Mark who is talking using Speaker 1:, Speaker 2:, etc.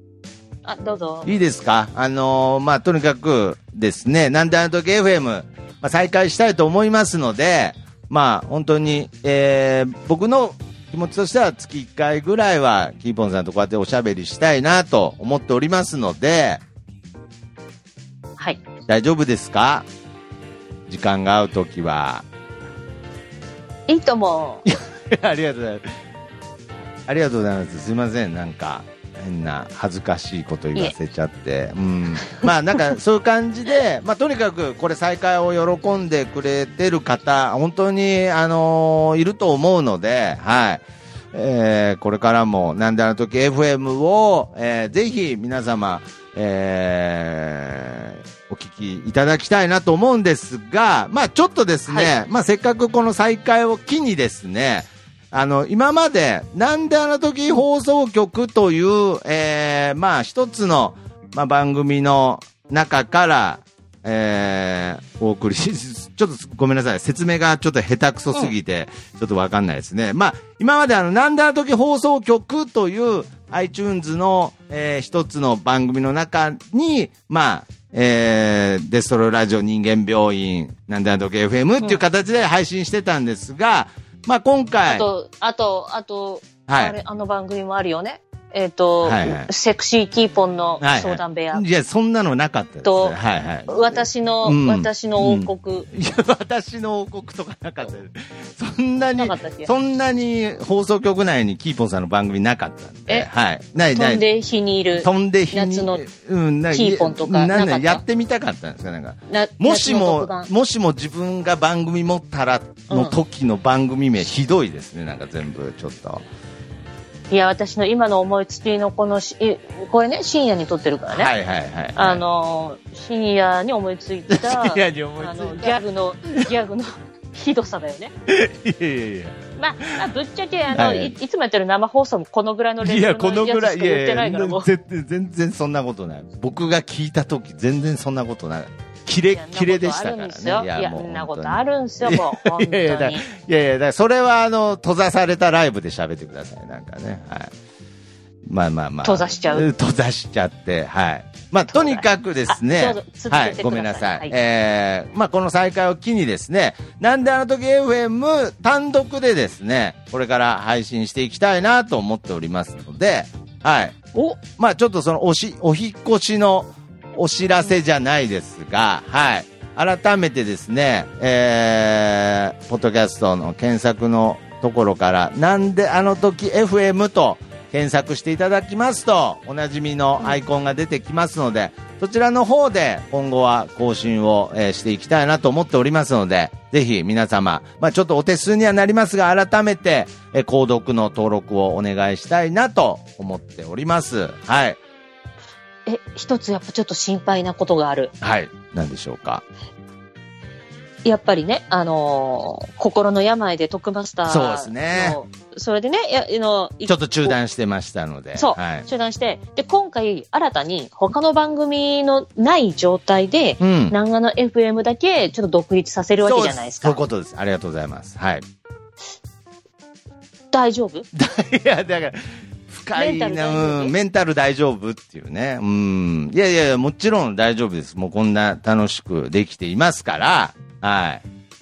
Speaker 1: あどうぞ。
Speaker 2: いいですかあのーまあ、とにかくですね、なんであの時 FM、まあ、再開したいと思いますので、まあ、本当に、えー僕の気持ちとしては月1回ぐらいは、キーポンさんとこうやっておしゃべりしたいなと思っておりますので、
Speaker 1: はい。
Speaker 2: 大丈夫ですか時間が合う時は。
Speaker 1: いいと思う。
Speaker 2: ありがとうございます。ありがとうございます。すいません、なんか、変な、恥ずかしいこと言わせちゃって。うん。まあ、なんか、そういう感じで、 まあ、とにかく、これ再開を喜んでくれてる方、本当に、あのーいると思うので、はい。えーこれからも、なんであの時 FM を、えーぜひ皆様、えーお聞きいただきたいなと思うんですが、まあちょっとですね、まあせっかくこの再開を機にですね、あの、今まで、なんであの時放送局という、えーまあ一つの、まあ番組の中から、えーお送りし、ちょっとごめんなさい。説明がちょっと下手くそすぎて、ちょっとわかんないですね。まあ、今まであの、なんだ時放送局という iTunes の、えー一つの番組の中に、まあ、えーデストロラジオ人間病院、なんだ時 FM っていう形で配信してたんですが、まあ今
Speaker 1: あ
Speaker 2: 回、は
Speaker 1: と、あと、あと、あ
Speaker 2: い。
Speaker 1: れ、あの番組もあるよね。えっ、と、
Speaker 2: はいはい
Speaker 1: セクシーキーポンの
Speaker 2: はい
Speaker 1: 相談部屋。
Speaker 2: いや、そんなのなかったです、ね。は
Speaker 1: と
Speaker 2: いはい。
Speaker 1: 私の、
Speaker 2: うん
Speaker 1: 私の王国。
Speaker 2: いや、私の王国とかなかったです。そんなに
Speaker 1: なかったっけ、
Speaker 2: そんなに放送局内にキーポンさんの番組なかったんで、
Speaker 1: え
Speaker 2: はい。ないな
Speaker 1: 飛
Speaker 2: い。
Speaker 1: んで火にいる。
Speaker 2: 飛んで日に
Speaker 1: 夏の
Speaker 2: うん、な
Speaker 1: キーポンとか
Speaker 2: なんだ
Speaker 1: なかった
Speaker 2: やってみたかったんですか、なんか。
Speaker 1: な
Speaker 2: もしも
Speaker 1: 夏の、特番
Speaker 2: もしも自分が番組持ったらの時の番組名、ひどいですね、なんか全部、ちょっと。
Speaker 1: いや、私の今の思いつきのこのし、いこれね、深夜に撮ってるからね。
Speaker 2: はいはいはいはい。
Speaker 1: あ、のー、深夜に思いつい た、
Speaker 2: いや、に思い
Speaker 1: あ
Speaker 2: つ
Speaker 1: の、
Speaker 2: い
Speaker 1: ギ
Speaker 2: た。
Speaker 1: ャグの、ギャグのひどさだよね。
Speaker 2: いやいやいや。
Speaker 1: まあ、まあ、ぶっちゃけ、あの、
Speaker 2: はいい
Speaker 1: いつもやってる生放送もこのぐらいのレベ
Speaker 2: いや、
Speaker 1: ル
Speaker 2: この
Speaker 1: のや
Speaker 2: ぐ
Speaker 1: つ
Speaker 2: ら
Speaker 1: し
Speaker 2: い、
Speaker 1: か言ってないから、
Speaker 2: い
Speaker 1: も
Speaker 2: や
Speaker 1: う。
Speaker 2: 全然、全然そんなことない。僕が聞いたとき、全然そんなことない。キレッキレでしたからね。
Speaker 1: いや、そんなことあ
Speaker 2: る。
Speaker 1: るんですよ。いや、そんなことある んですよ、もう。本
Speaker 2: いやいや
Speaker 1: 当
Speaker 2: だ
Speaker 1: に。
Speaker 2: いやいや、だからそれは、あの、閉ざされたライブで喋ってください。なんかね。はい。まあまあまあ。
Speaker 1: 閉ざしちゃう
Speaker 2: うん閉ざしちゃって、はい。まあ、とにかくです
Speaker 1: あ
Speaker 2: ね
Speaker 1: どうぞ続けてく。ださ
Speaker 2: はいい、ごめんなさい。
Speaker 1: はい
Speaker 2: えーまあ、この再開を機にですね、なんであの時 FM 単独でですね、これから配信していきたいなと思っておりますので、はい。
Speaker 1: お
Speaker 2: まあちょっとそのおし、お引っ越しのお知らせじゃないですが、はい。改めてですね、えー、ポッドキャストの検索のところから、なんであの時 FM と検索していただきますと、おなじみのアイコンが出てきますので、そちらの方で今後は更新を、えーしていきたいなと思っておりますので、ぜひ皆様、まあちょっとお手数にはなりますが、改めて、えー、購読の登録をお願いしたいなと思っております。はい。
Speaker 1: え、一つやっぱちょっと心配なことがある。
Speaker 2: はい。なんでしょうか。
Speaker 1: やっぱりね、あのー心の病で徳マスターの
Speaker 2: そうですね
Speaker 1: それでね、やあのい
Speaker 2: ちょっと中断してましたので。
Speaker 1: そう、
Speaker 2: はい。
Speaker 1: 中断して、で、今回、新たに他の番組のない状態で、
Speaker 2: うん。
Speaker 1: 南アの FM だけちょっと独立させるわけじゃないです
Speaker 2: そう
Speaker 1: か
Speaker 2: いう。ことです。ありがとうございます。はい。
Speaker 1: 大丈夫
Speaker 2: いや、だから、深い
Speaker 1: メンタル大
Speaker 2: な、
Speaker 1: 丈夫
Speaker 2: うん、メンタル大丈夫っていうね。うん。いやいやいや、もちろん大丈夫です。もうこんな楽しくできていますから、はい。